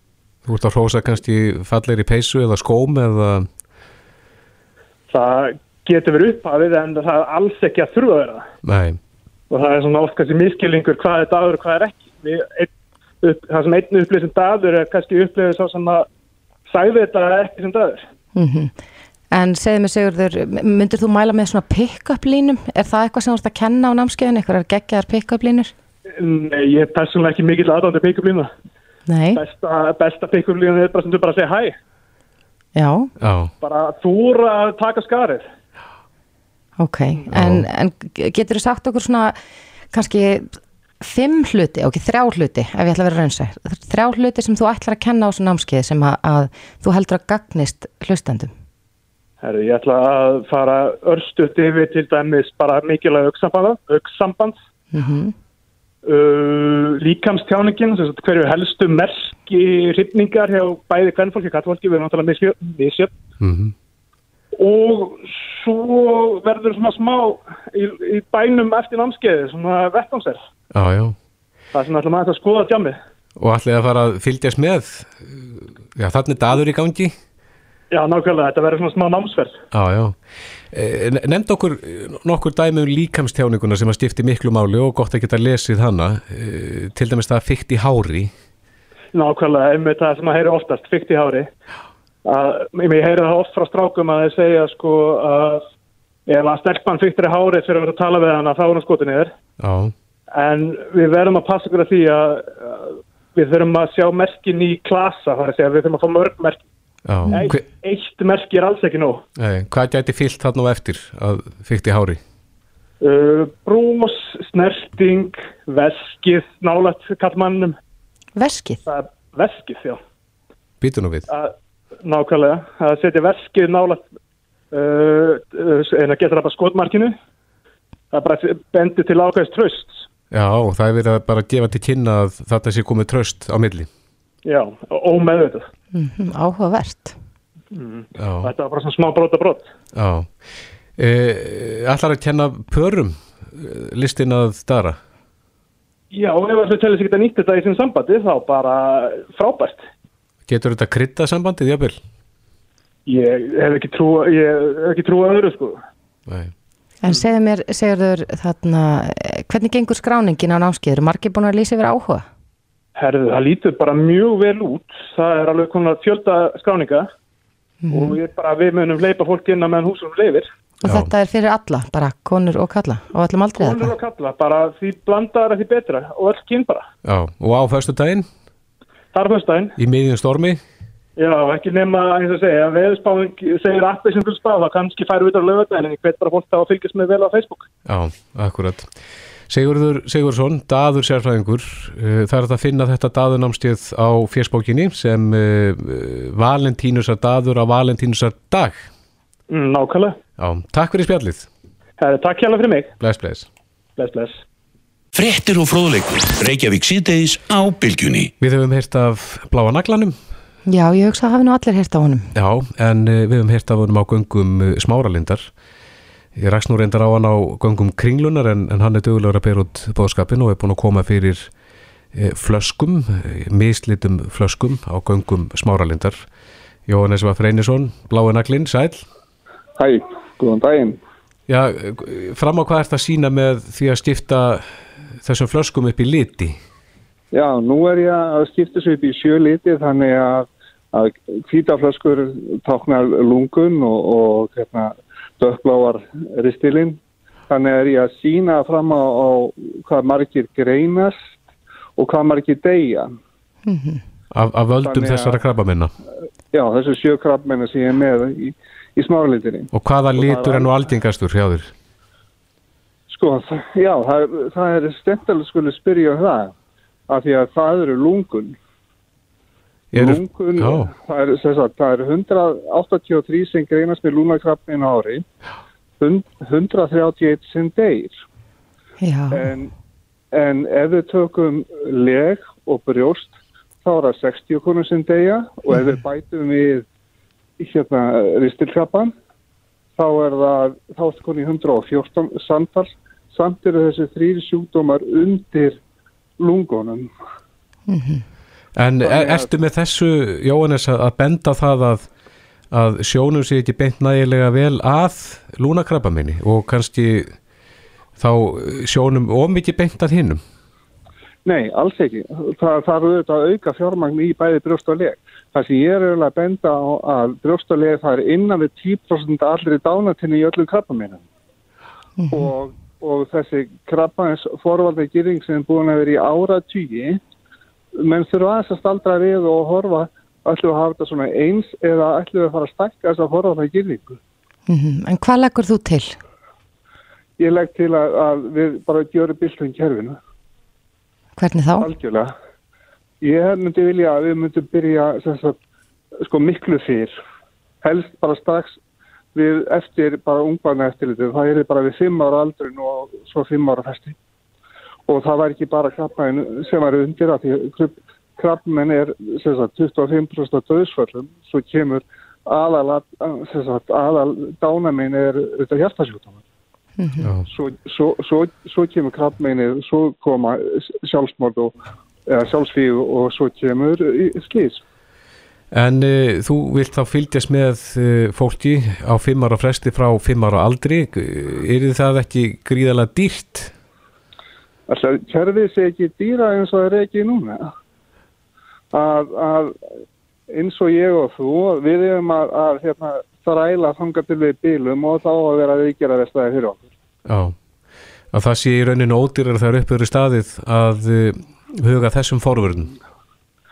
Þú ert að hrósa kannski fallegri peysu eða skóm eða... Það getur verið upphafið en það er alls ekki að þurfa að vera. Nei, Og það er svona oft kannski miskilningur hvað er dagur og hvað er ekki. Við, einn, upp, það sem einn upplýð sem dagur er kannski upplýðið svo sem að sagði þetta ekki sem dagur. Mm En segðu mig Sigurður, myndir þú mæla með svona pick-up línum? Er það eitthvað sem þú ert að kenna á námskeiðinu, eitthvað er geggjaðar pick-up línur? Nei, ég er persónulega ekki mikill aðdándi pick-up-lína. Nei, Besta, besta pick-up-lína er bara sem þú bara segja hæ. já, já, Bara þúra að taka skarið. ok. En, en getur þú sagt okkur svona kannski fimm hluti, ok, þrjá hluti, ef ég ætla að vera raunsæð. Þrjá hluti sem þú ætlar að kenna á svona námskeið sem að, að þú heldur að gagnist hlustendum. Herru, ég ætla að fara örstuðt yfir til dæmis bara mikilvæg auksamband, auksamband Mm uh, líkamstjáningin, sem sagt, hverju helstu merki hrifningar hjá bæði hvernfólki og kattfólki, við erum náttúrulega misjöf, misjöf. mhm, og svo verður svona smá í, í bænum eftir námskeiði, svona vettnámsverð. já, já. Það sem ætlum aðeins að skoða djamið. Og ætlaði að fara að fylgjast með, já, þannig er daður í gangi. Já, nákvæmlega, þetta verður svona smá námsverð. Já, já. E, nefnd okkur eh, nokkur dæmi um líkamstjáninguna sem að skipti miklu máli og gott að geta lesið hana, e, til dæmis það fyrkt í hári. Nákvæmlega, einmitt það sem að heyri oftast, fyrkt í hári. Að, ég heyri það oft frá strákum að þeir segja sko að ef að stelpan fyrktir í hári fyrir að vera að tala við hana þá er hún skotin yfir. Já, En við verðum að passa okkur að því að að við þurfum að sjá merkin í klasa, það er að segja við þurfum að fá mörg merkin. já. Eitt, Hve, eitt merki er alls ekki nóg. nei, hvað gæti fyllt þarna á eftir að fyrkt í hári? Uh, brós, snerting, veskið, nálægt kallmannum. Veskið? Það er veskið, já. Býtu nú við. Að, nákvæmlega, að setja veskið nálægt uh, uh, en að geta það bara skotmarkinu. Það bara bendi til ákveðist tröst. Já, það er verið að bara gefa til kynna að þetta sé komið tröst á milli. Já, ómeðvitað. Mm áhugavert. Já, Þetta var bara svona smá brota brot. já. E, ætlar að kenna pörum listin að dara? Já, ef það tellis ekki að nýtt þetta í sin sambandi þá bara frábært. Getur þetta krydda sambandið, jafnvel? Ég hef ekki trú, ég hef ekki trú að öðru sko. Nei. En segðu mér, Sigurður, þarna, eh, hvernig gengur skráningin á námskeið? Eru margir búin að lýsa yfir áhuga? Herðu, það lítur bara mjög vel út. Það er alveg konar fjölda skráninga og ég bara, við munum leipa fólk inn að meðan húsum leifir. Og þetta er fyrir alla, bara konur og kalla, og öllum aldrei Konur þetta. og kalla, bara því blandaðar því betra og öll kyn bara. Já, og á föstu daginn Það er fyrstæðin. í miðjum stormi? Já, ekki nema, eins og segja, veðurspáðing segir appi sem fyrir spáð, það kannski færu út á lögutæðin en ég veit bara fólk það að fylgjast með vel á Facebook. Já, akkurat. Sigurður Sigursson, daður sérfræðingur, eh, það er að finna þetta daðurnámstíð á fjersbókinni sem uh, Valentínusar daður á Valentínusar dag. Mm, nákvæmlega. Já, takk fyrir spjallið. Takk hjá fyrir mig. Bless, bless. Bless, bless. Fréttir og fróðleikur. Reykjavík síðdeis á bylgjunni. Við höfum heyrt af bláa naglanum. Já, ég hugsa að hafi nú allir heyrt á honum. Já, en uh, við höfum heyrt af honum á göngum uh, smáralindar. Ég rakst nú reyndar á hann á göngum kringlunar en, en hann er dögulegur að bera út bóðskapin og er búin að koma fyrir uh, flöskum, mislitum flöskum á göngum smáralindar. Jóhannes var Freynisson, blái naglinn, sæl. Hæ, góðan daginn. Já, fram á hvað ert að sína með því að skipta þessum flöskum upp í liti? Já, nú er ég að skipta svo upp í sjö liti þannig að, að hvítaflöskur táknar lungun og, og hérna, dökkbláar ristilinn. Þannig er ég að sína fram á, á hvað margir greinast og hvað margir deyja. Af, af völdum að- þessara krabba minna. Já, þessu sjö krabbmenni sem ég er með í, í smáralitinni. Og hvaða það litur er nú algengastur hjá þér? Sko, það, já, það, er- það er stendalega skulle spyrja um það af því að það eru lungun. Eru- lungun, Já. það er, sem sagt, það er 183 sem greinast með lúnakrabbin ári, hund- 131 sem deyr. Já. En, en ef við tökum leg og brjóst, þá er það 60 konur sem deyja og ef við bætum við hérna ristilkrabban, þá er það, þá er það konið 114 samtal, samt eru þessi þrýri sjúkdómar undir lungunum. En er, Þannig að- ertu með þessu, Jóhannes, að benda það að, að sjónum sé ekki beint nægilega vel að lúnakrabba minni og kannski þá sjónum ómikið beint að hinnum? Nei, alls ekki. Það þarf auðvitað að auka fjármagn í bæði brjóst og leg. Það sem ég er auðvitað að benda á að brjóst og leg það er innan við 10% allri dánatinni í öllum krabbameinum. og, og þessi krabbains forvalda gyrring sem er búin að vera í ára tugi, menn þurfa aðeins að staldra við og horfa ætlum við að hafa þetta svona eins eða ætlum við að fara að stækka þess að forvalda gyrringu. Mhm. En hvað leggur þú til? Ég legg til að, að við bara gjörum byltum kerfinu. Hvernig þá? Algjörlega. Ég myndi vilja að við myndum byrja sagt, sko miklu fyrr. Helst bara strax við eftir bara ungbarna eftirlitið. Það er bara við fimm ára aldrin og svo fimm ára festi. Og það var ekki bara krabbmenn sem var undir að því krabbmenn er sem sagt 25% af döðsföllum. Svo kemur aðal, sem sagt, aðal dánaminn er auðvitað hjartasjúkdómar. Svo, svo, svo, svo kemur krabbmeinið, svo koma sjálfsmord og eða sjálfsvíð og svo kemur slís. En uh, þú vilt þá fylgjast með uh, fólki á fimm ára fresti frá fimm ára aldri. Er það ekki gríðalega dýrt? Alltaf kerfið sé ekki dýra eins og það er ekki núna. Að, að eins og ég og þú, við erum að, að hérna, þræla þanga til við bílum og þá að vera viðgerða vestæði fyrir okkur. Já, að það sé í rauninu ódýrar þegar uppöður í staðið að uh, huga þessum forvörðum.